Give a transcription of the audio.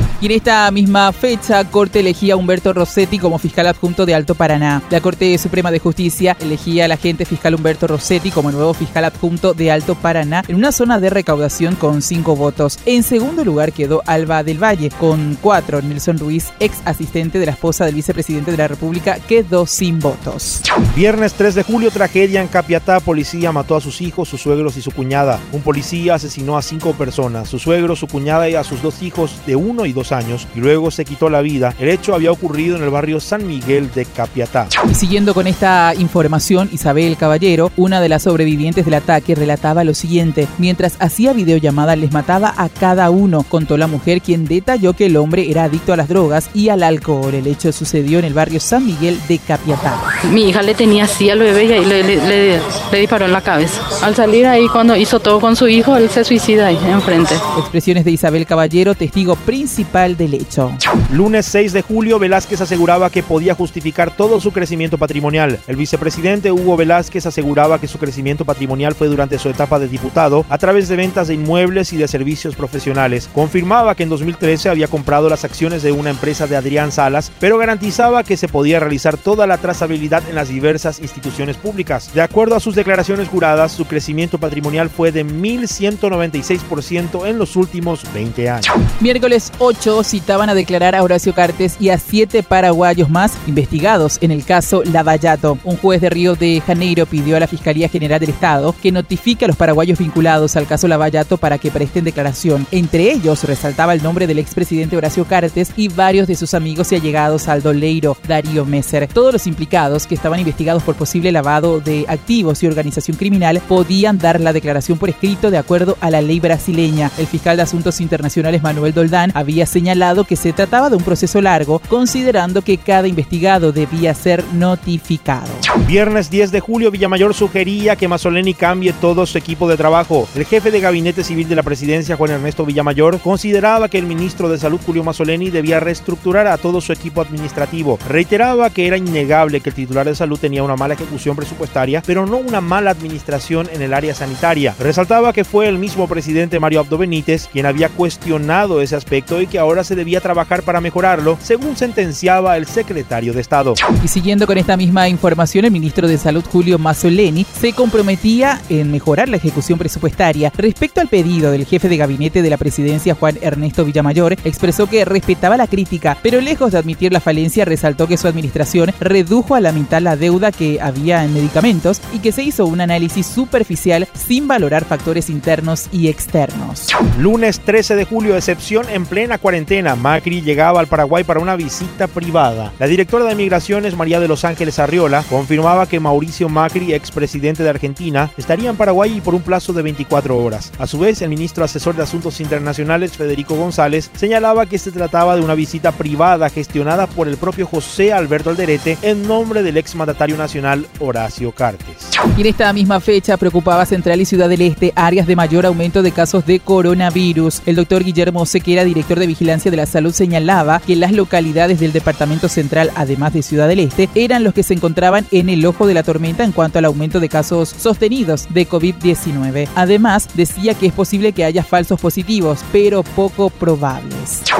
Y en esta misma fecha, Corte elegía a Humberto Rossetti como fiscal adjunto de Alto Paraná. La Corte Suprema de Justicia elegía al agente fiscal Humberto Rossetti como nuevo fiscal adjunto de Alto Paraná en una zona de recaudación con cinco votos. En segundo lugar quedó Alba del Valle con cuatro. Nelson Ruiz, ex asistente de la esposa del vicepresidente de la República, quedó sin votos. Viernes 3 de julio, tragedia en Capiatá. Policía mató a sus hijos, sus suegros y su cuñada. Un policía asesinó a cinco personas, su suegro, su cuñada y a sus dos hijos de uno y dos años, y luego se quitó la vida. El hecho había ocurrido en el barrio San Miguel de Capiatá. Siguiendo con esta información, Isabel Caballero, una de las sobrevivientes del ataque, relataba lo siguiente. Mientras hacía videollamada, les mataba a cada uno, contó la mujer, quien detalló que el hombre era adicto a las drogas y al alcohol. El hecho sucedió en el barrio San Miguel de Capiatá. Mi hija le tenía así al bebé y ahí le, le, le, le disparó en la cabeza. Al salir ahí, cuando hizo todo con su hijo, él se suicida ahí enfrente. Expresiones de Isabel Caballero, testigo principal del hecho. Lunes 6 de julio, Velázquez aseguraba que podía justificar todo su crecimiento patrimonial. El vicepresidente Hugo Velázquez aseguraba que su crecimiento patrimonial fue durante su etapa de diputado a través de ventas de inmuebles y de servicios profesionales. Confirmaba que en 2013 había comprado las acciones de una empresa de Adrián Salas, pero garantizaba que se podía realizar toda la trazabilidad en las diversas instituciones públicas. De acuerdo a sus declaraciones juradas, su crecimiento patrimonial fue de 1.196% en los últimos 20 años. Miércoles 8 citaban a declarar a Horacio Cartes y a siete paraguayos más investigados en el caso Lavallato. Un juez de Río de Janeiro pidió a la Fiscalía General del Estado que notifique a los paraguayos vinculados al caso Lavallato para que presten declaración. Entre ellos resaltaba el nombre del expresidente Horacio Cartes y varios de sus amigos y allegados Aldo Leiro, Darío Messer. Todos los implicados que estaban investigados por posible lavado de activos y organización criminal podían dar la declaración por escrito de acuerdo a la ley brasileña. El fiscal de Asuntos Internacionales Manuel Doldán había señalado que se trataba de un proceso largo, considerando que cada investigado debía ser notificado. Viernes 10 de julio, Villamayor sugería que Mazzoleni cambie todo su equipo de trabajo. El jefe de gabinete civil de la presidencia, Juan Ernesto Villamayor, consideraba que el ministro de Salud, Julio Mazzoleni, debía reestructurar a todo su equipo administrativo. Reiteraba que era innegable que el titular de salud tenía una mala ejecución presupuestaria, pero no una mala administración en el área sanitaria. Resaltaba que fue el mismo presidente Mario Abdo Benítez quien había cuestionado ese aspecto y que ahora se debía trabajar para mejorarlo, según sentenciaba el secretario de Estado. Y siguiendo con esta misma información, el ministro de Salud Julio Mazzoleni se comprometía en mejorar la ejecución presupuestaria. Respecto al pedido del jefe de gabinete de la presidencia Juan Ernesto Villamayor, expresó que respetaba la crítica, pero lejos de admitir la falencia, resaltó que su administración redujo a la mitad la deuda que había en medicamentos y que se hizo un análisis superficial sin valorar factores internos y externos. Lunes 13 de julio, excepción en plena cuarentena. Macri llegaba al Paraguay para una visita privada. La directora de Migraciones, María de los Ángeles Arriola, confirmaba que Mauricio Macri, expresidente de Argentina, estaría en Paraguay por un plazo de 24 horas. A su vez, el ministro asesor de Asuntos Internacionales, Federico González, señalaba que se trataba de una visita privada gestionada por el propio José Alberto Alderete en nombre del exmandatario nacional Horacio Cartes. Y en esta misma fecha preocupaba Central y Ciudad del Este áreas de mayor aumento de casos de coronavirus. El doctor Guillermo Sequera, director de Vigilancia de la Salud, señalaba que las localidades del Departamento Central, además de Ciudad del Este, eran los que se encontraban en el ojo de la tormenta en cuanto al aumento de casos sostenidos de COVID-19. Además, decía que es posible que haya falsos positivos, pero poco